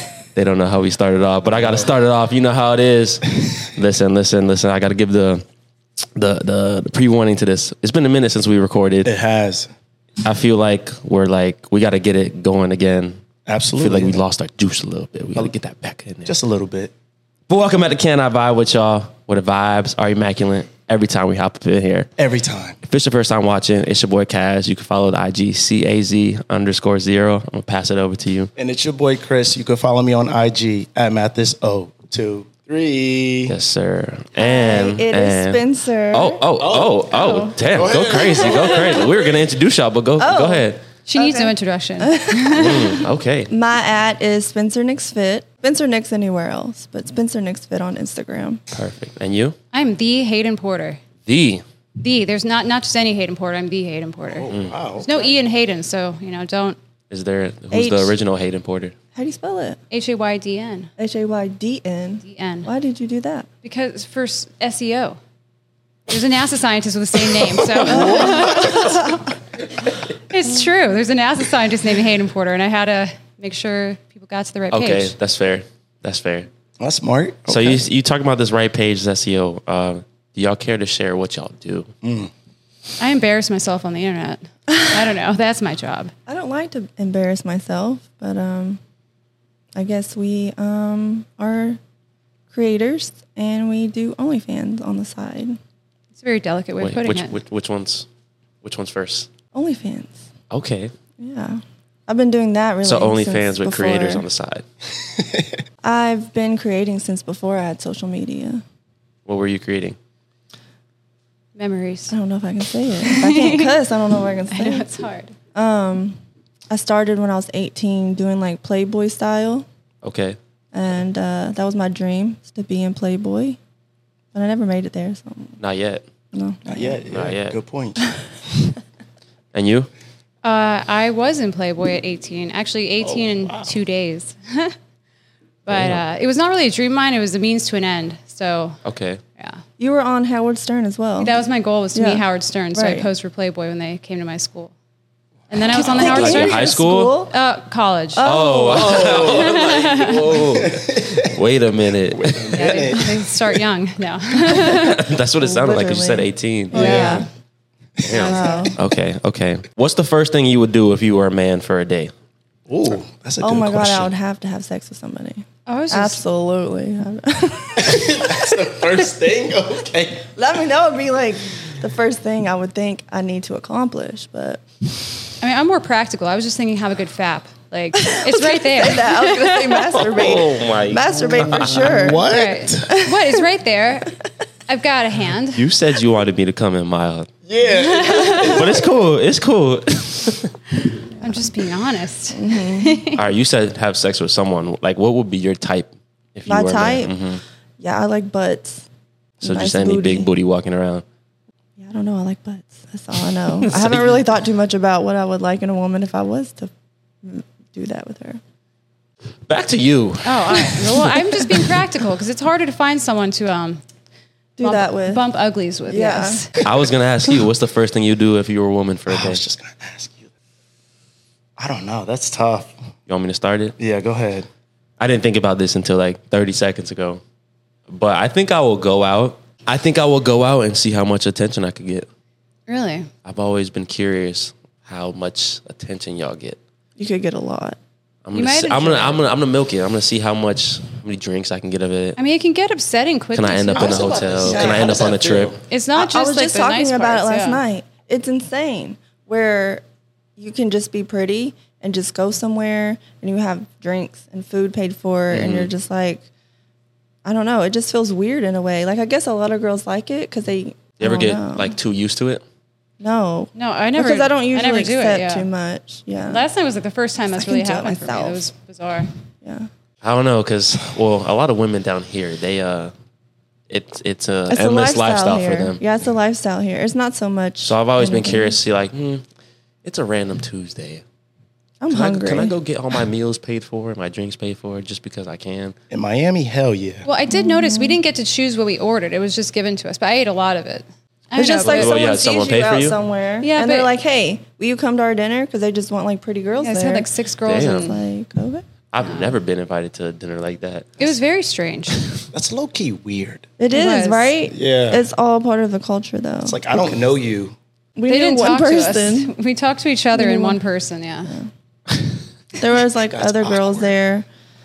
don't know how we started off, but I got to start it off. You know how it is. listen, listen, listen. I got to give the the the, the pre warning to this. It's been a minute since we recorded. It has. I feel like we're like we got to get it going again. I Absolutely. feel like we lost our juice a little bit. We got to get that back in there. Just a little bit. but welcome back to Can I Vibe with y'all? Where the vibes are immaculate every time we hop up in here. Every time. If it's your first time watching, it's your boy Kaz. You can follow the IG C A Z underscore zero. I'm gonna pass it over to you. And it's your boy Chris. You can follow me on IG at Mathis O two three. Yes, sir. And It is and- Spencer. Oh, oh, oh, oh, damn. Go, crazy. Go crazy. We were going to introduce y'all, but go Oh. go ahead. She needs no introduction. Okay. My at is Spencer Nix Fit. Spencer Nix anywhere else, but Spencer Nix Fit on Instagram. Perfect. And you? I'm the Hayden Porter. The. The there's not not just any Hayden Porter. I'm the Hayden Porter. Wow. Oh. There's no E in Hayden, so you know don't Is there, who's H. the original Hayden Porter? How do you spell it? H A Y D N H A Y D N. D N Why did you do that? because for s- SEO. There's a NASA scientist with the same name, so it's true. There's a NASA scientist named Hayden Porter, and I had to make sure people got to the right Okay, page. that's fair. That's fair. That's smart. So you you talking about this right page SEO? Uh, do y'all care to share what y'all do? I embarrassed myself on the internet. I don't know. That's my job. I don't like to embarrass myself, but um, I guess we um are creators and we do OnlyFans on the side. It's a very delicate way of Wait, putting which, it. which which ones? Which one's first? OnlyFans. Okay. Yeah. I've been doing that really So only since fans with before. creators on the side. I've been creating since before I had social media. What were you creating? Memories. I don't know if I can say it. If I can't cuss, I don't know if I can I know say it. it's hard. I started when I was 18 doing like Playboy style, Okay. and uh, that was my dream is to be in Playboy, but I never made it there. So Not yet. no. Not yet. Yeah, Not yet. Good point. And you? Uh, I was in Playboy at 18, actually 18 in two days. but uh, it was not really a dream of mine. It was a means to an end. So Okay. yeah, You were on Howard Stern as well. that was my goal was to Yeah. meet Howard Stern. So Right. I posed for Playboy when they came to my school. And then I was on the Howard Like in Stern. high Oh, school? Uh, college. Wait a minute. Yeah, they, they start young. No, That's what it sounded like 'cause you said 18. Literally. Oh, Yeah. Uh, Wow. Okay, okay. What's the first thing you would do if you were a man for a day? Ooh, that's a Oh good my god, question. I would have to have sex with somebody. I was just, Absolutely. First thing, okay. I mean, that would be like the first thing I would think I need to accomplish, but I mean, I'm more practical. I was just thinking, have a good fap. Like it's right there. that I was Oh gonna say masturbate. my! Masturbate for sure. What? Right. what is right there? I've got a hand. You said you wanted me to come in mild, Yeah. but it's cool. It's cool. I'm just being honest. All right, you said have sex with someone. Like, what would be your type? If My were a man? Mm, type. Yeah, I like butts. So nice just any booty. big booty walking around. Yeah, I don't know. I like butts. That's all I know. I haven't really thought too much about what I would like in a woman if I was to mm, do that with her. Back to you. Oh, all right. well, I'm just being practical because it's harder to find someone to um Do bump, that with. bump uglies with. Yeah. Yes, I was gonna ask you, what's the first thing you do if you were a woman for a I day? was just gonna ask you. I don't know. That's tough. You want me to start it? Yeah. Go ahead. I didn't think about this until like 30 seconds ago, but I think I will go out. I think I will go out and see how much attention I could get. really. I've always been curious how much attention y'all get. You could get a lot. I'm You gonna, might see, I'm, gonna, enjoy I'm gonna I'm gonna milk it. I'm gonna see how much how many drinks I can get of it. I mean, it can get upsetting quickly. Can I end up in a was about to hotel? say, Can I how end does up on that a trip? feel? It's not just I was like just the talking nice about it parts, last yeah. night. It's insane where you can just be pretty and just go somewhere and you have drinks and food paid for Mm-hmm. and you're just like, I don't know. It just feels weird in a way. Like I guess a lot of girls like it because they. You ever I don't get know. like too used to it? no No, I never because I don't usually never do accept it, yeah. too much. Yeah, Last night was like the first time that's I can really do it happened for me. myself. It was bizarre. yeah. I don't know, cause well, a lot of women down here, they uh, it's it's a It's endless a lifestyle, lifestyle, here. for them. Yeah, it's a lifestyle here. It's not so much. So I've always been anything. curious to see like, hmm, it's a random Tuesday. I'm Can I, hungry. can I go get all my meals paid for, my drinks paid for, just because I can? In Miami, hell yeah. Well, I did notice we didn't get to choose what we ordered. It was just given to us, but I ate a lot of it. I It's don't just know, like but- Well, Oh, someone yeah, sees someone you pay for out you? somewhere, Yeah, and they're but- like, "Hey, will you come to our dinner?" Because they just want like pretty girls yeah, I there. had like six girls Damn. and Like, okay. I've never been invited to a dinner like that. It was very strange. That's low key weird. It is was. right. Yeah. it's all part of the culture, though. It's like I don't know you. we They knew didn't one talk person. to us. We talked to each other and one person. Yeah. There was like other girls there.